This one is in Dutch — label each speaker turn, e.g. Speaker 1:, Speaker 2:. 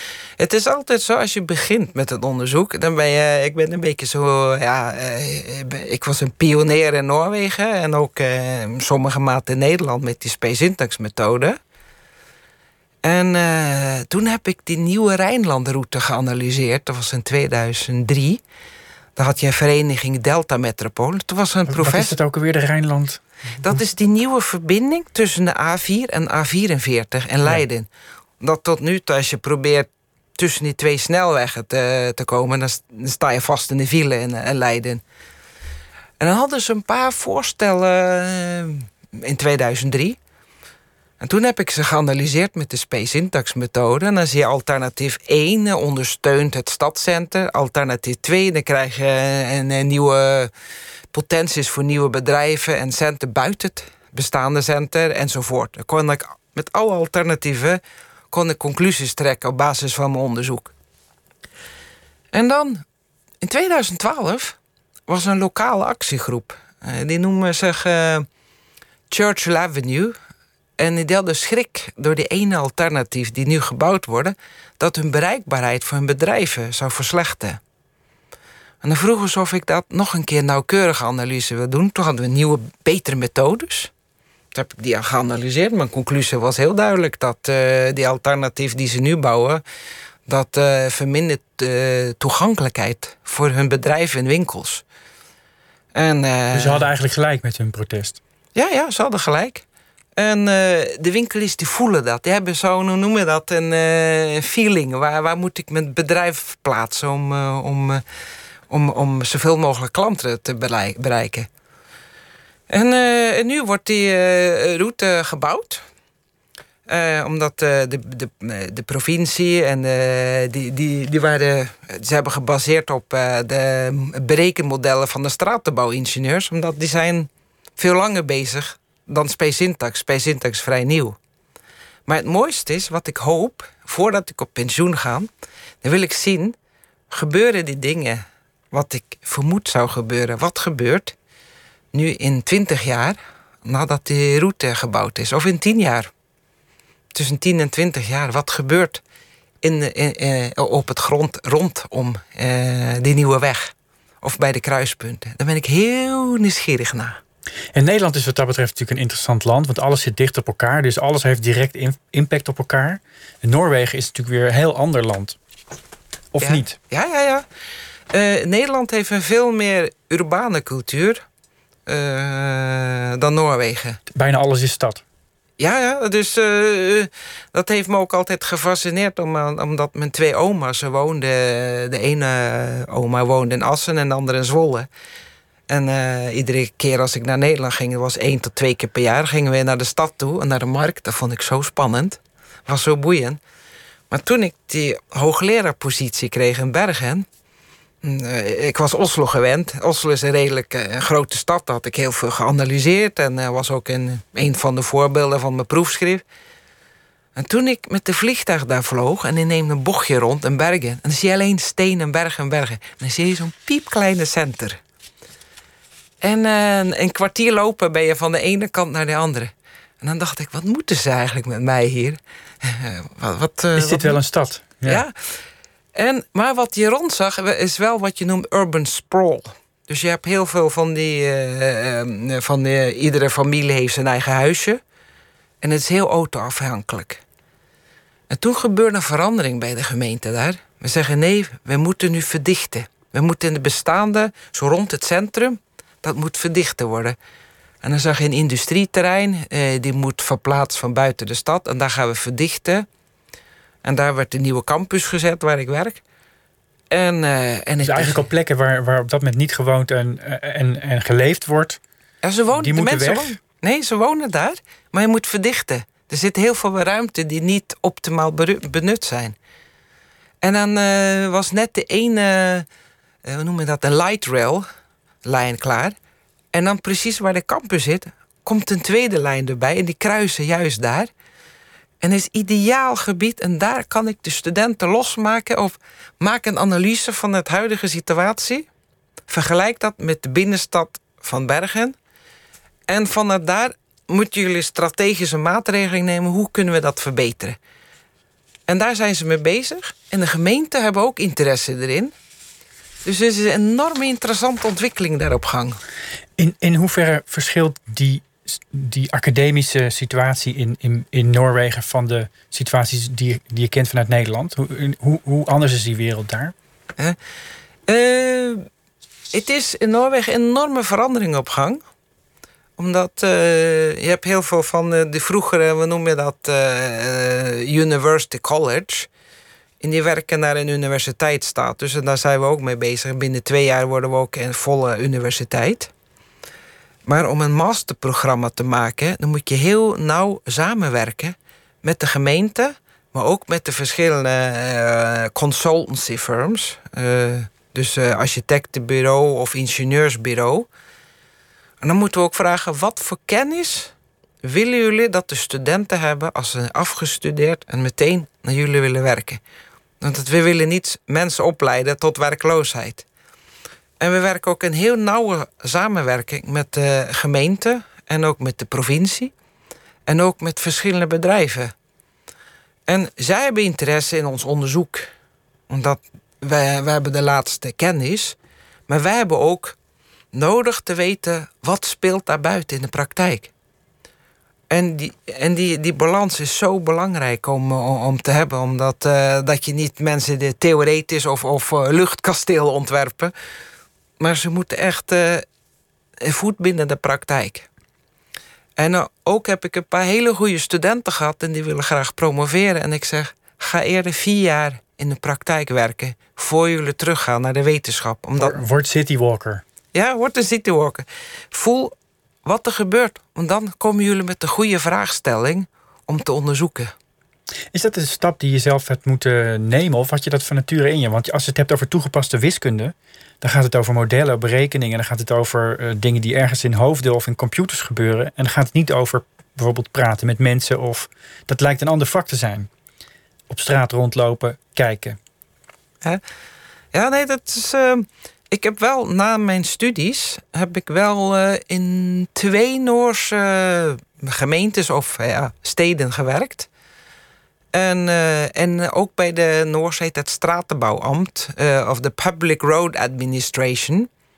Speaker 1: Het is altijd zo, als je begint met het onderzoek, dan ben je, ik ben een beetje zo, ja, eh, ik was een pionier in Noorwegen en ook eh, sommige maten in Nederland met die Space Syntax methode. En uh, toen heb ik die nieuwe Rijnlandroute geanalyseerd, dat was in 2003. Daar had je een vereniging Delta Metropool. Toen was een professor. Wat
Speaker 2: is het ook alweer, de Rijnland?
Speaker 1: Dat is die nieuwe verbinding tussen de A4 en A44 en Leiden dat tot nu toe, als je probeert tussen die twee snelwegen te, te komen, dan sta je vast in de file in, in Leiden. En dan hadden ze een paar voorstellen eh, in 2003. En toen heb ik ze geanalyseerd met de Space Syntax methode. En dan zie je alternatief 1 eh, ondersteunt het stadcenter. Alternatief 2, dan krijg je een nieuwe potenties voor nieuwe bedrijven en centen buiten het bestaande center enzovoort. Dan kon ik met alle alternatieven kon ik conclusies trekken op basis van mijn onderzoek. En dan, in 2012, was een lokale actiegroep. Eh, die noemen zich uh, Churchill Avenue. En die deelden schrik door die ene alternatief die nu gebouwd worden... dat hun bereikbaarheid voor hun bedrijven zou verslechteren. En dan vroegen ze of ik dat nog een keer nauwkeurige analyse wil doen. Toen hadden we nieuwe, betere methodes. Toen heb ik die geanalyseerd. Mijn conclusie was heel duidelijk dat uh, die alternatief die ze nu bouwen, dat uh, vermindert de uh, toegankelijkheid voor hun bedrijven en winkels. En,
Speaker 2: dus ze hadden eigenlijk gelijk met hun protest?
Speaker 1: Ja, ja, ze hadden gelijk. En de winkeliers die voelen dat. Die hebben zo, hoe noemen we dat, een feeling. Waar, waar moet ik mijn bedrijf plaatsen om, om, om, om zoveel mogelijk klanten te bereiken? Eh, en nu wordt die uh, route gebouwd. Uh, omdat de, de, de provincie en die, die, die waren, ze hebben gebaseerd op de berekenmodellen van de stratenbouwingenieurs. Omdat die zijn veel langer bezig dan Space Syntax. Space Syntax vrij nieuw. Maar het mooiste is, wat ik hoop, voordat ik op pensioen ga... dan wil ik zien, gebeuren die dingen wat ik vermoed zou gebeuren. Wat gebeurt nu in 20 jaar, nadat die route gebouwd is, of in 10 jaar, tussen 10 en 20 jaar, wat gebeurt in, in, in eh, op het grond rondom uh, die nieuwe weg? Of bij de kruispunten. Daar ben ik heel nieuwsgierig naar.
Speaker 2: En Nederland is wat dat betreft natuurlijk een interessant land, want alles zit dicht op elkaar, dus alles heeft direct impact op elkaar. En Noorwegen is natuurlijk weer een heel ander land. Of
Speaker 1: ja.
Speaker 2: niet?
Speaker 1: Ja, ja, ja. Uh, Nederland heeft een veel meer urbane cultuur dan Noorwegen.
Speaker 2: Bijna alles is stad.
Speaker 1: Ja, ja dus uh, dat heeft me ook altijd gefascineerd. omdat mijn twee oma's woonden. De ene oma woonde in Assen en de andere in Zwolle. En uh, iedere keer als ik naar Nederland ging, dat was één tot twee keer per jaar, gingen we naar de stad toe en naar de markt. Dat vond ik zo spannend. was zo boeiend. Maar toen ik die hoogleraarpositie kreeg in Bergen. Uh, ik was Oslo gewend. Oslo is een redelijk uh, grote stad. Daar had ik heel veel geanalyseerd. En uh, was ook een, een van de voorbeelden van mijn proefschrift. En toen ik met de vliegtuig daar vloog en ik neem een bochtje rond in Bergen. En dan zie je alleen steen en bergen en bergen. En dan zie je zo'n piepkleine center. En een kwartier lopen ben je van de ene kant naar de andere. En dan dacht ik, wat moeten ze eigenlijk met mij hier?
Speaker 2: wat, wat, is dit wel een stad?
Speaker 1: Ja. ja. En, maar wat je rond zag, is wel wat je noemt urban sprawl. Dus je hebt heel veel van die. Uh, van die, iedere familie heeft zijn eigen huisje. En het is heel autoafhankelijk. En toen gebeurde een verandering bij de gemeente daar. We zeggen nee, we moeten nu verdichten. We moeten in de bestaande, zo rond het centrum, dat moet verdichten worden. En dan zag je een industrieterrein, eh, die moet verplaatst van buiten de stad. En daar gaan we verdichten. En daar werd een nieuwe campus gezet waar ik werk. En, uh, en
Speaker 2: dus eigenlijk op plekken waar, waar op dat moment niet gewoond en, en, en geleefd wordt.
Speaker 1: Ja, ze wonen, die de mensen weg. Wonen, nee, ze wonen daar, maar je moet verdichten. Er zit heel veel ruimte die niet optimaal benut zijn. En dan uh, was net de ene, uh, hoe noem je dat, de light rail lijn klaar. En dan precies waar de campus zit, komt een tweede lijn erbij. En die kruisen juist daar. En is ideaal gebied. En daar kan ik de studenten losmaken. Of maak een analyse van het huidige situatie. Vergelijk dat met de binnenstad van Bergen. En vanuit daar moeten jullie strategische maatregelen nemen. Hoe kunnen we dat verbeteren? En daar zijn ze mee bezig. En de gemeenten hebben ook interesse erin. Dus er is een enorme interessante ontwikkeling daar op gang.
Speaker 2: In, in hoeverre verschilt die, die academische situatie in, in, in Noorwegen van de situaties die, die je kent vanuit Nederland? Hoe, hoe, hoe anders is die wereld daar?
Speaker 1: Uh, het is in Noorwegen enorme verandering op gang omdat uh, je hebt heel veel van de vroegere, we noemen dat University College. En die werken naar een universiteitsstatus. En daar zijn we ook mee bezig. Binnen twee jaar worden we ook een volle universiteit. Maar om een masterprogramma te maken, dan moet je heel nauw samenwerken met de gemeente, maar ook met de verschillende uh, consultancy firms. Uh, dus uh, architectenbureau of ingenieursbureau. En dan moeten we ook vragen: wat voor kennis willen jullie dat de studenten hebben als ze afgestudeerd en meteen naar jullie willen werken? Want we willen niet mensen opleiden tot werkloosheid. En we werken ook in heel nauwe samenwerking met de gemeente en ook met de provincie. En ook met verschillende bedrijven. En zij hebben interesse in ons onderzoek. Omdat wij, wij hebben de laatste kennis. Maar wij hebben ook nodig te weten wat speelt daar buiten in de praktijk. En die, en die, die balans is zo belangrijk om, om te hebben. Omdat uh, dat je niet mensen de theoretisch of, of uh, luchtkasteel ontwerpen. Maar ze moeten echt uh, voet binnen de praktijk. En ook heb ik een paar hele goede studenten gehad en die willen graag promoveren. En ik zeg, ga eerder vier jaar in de praktijk werken voor jullie teruggaan naar de wetenschap.
Speaker 2: Omdat... Word citywalker.
Speaker 1: Ja, word een citywalker. Voel wat er gebeurt. Want dan komen jullie met de goede vraagstelling om te onderzoeken.
Speaker 2: Is dat een stap die je zelf hebt moeten nemen of had je dat van nature in je? Want als je het hebt over toegepaste wiskunde, dan gaat het over modellen, berekeningen, dan gaat het over uh, dingen die ergens in hoofden of in computers gebeuren. En dan gaat het niet over bijvoorbeeld praten met mensen of dat lijkt een ander vak te zijn. Op straat rondlopen, kijken.
Speaker 1: Ja, nee, dat is. Uh, ik heb wel na mijn studies heb ik wel uh, in twee Noorse gemeentes of ja, steden gewerkt. En, uh, en ook bij de Noors heet het Stratenbouwambt, uh, of de Public Road Administration.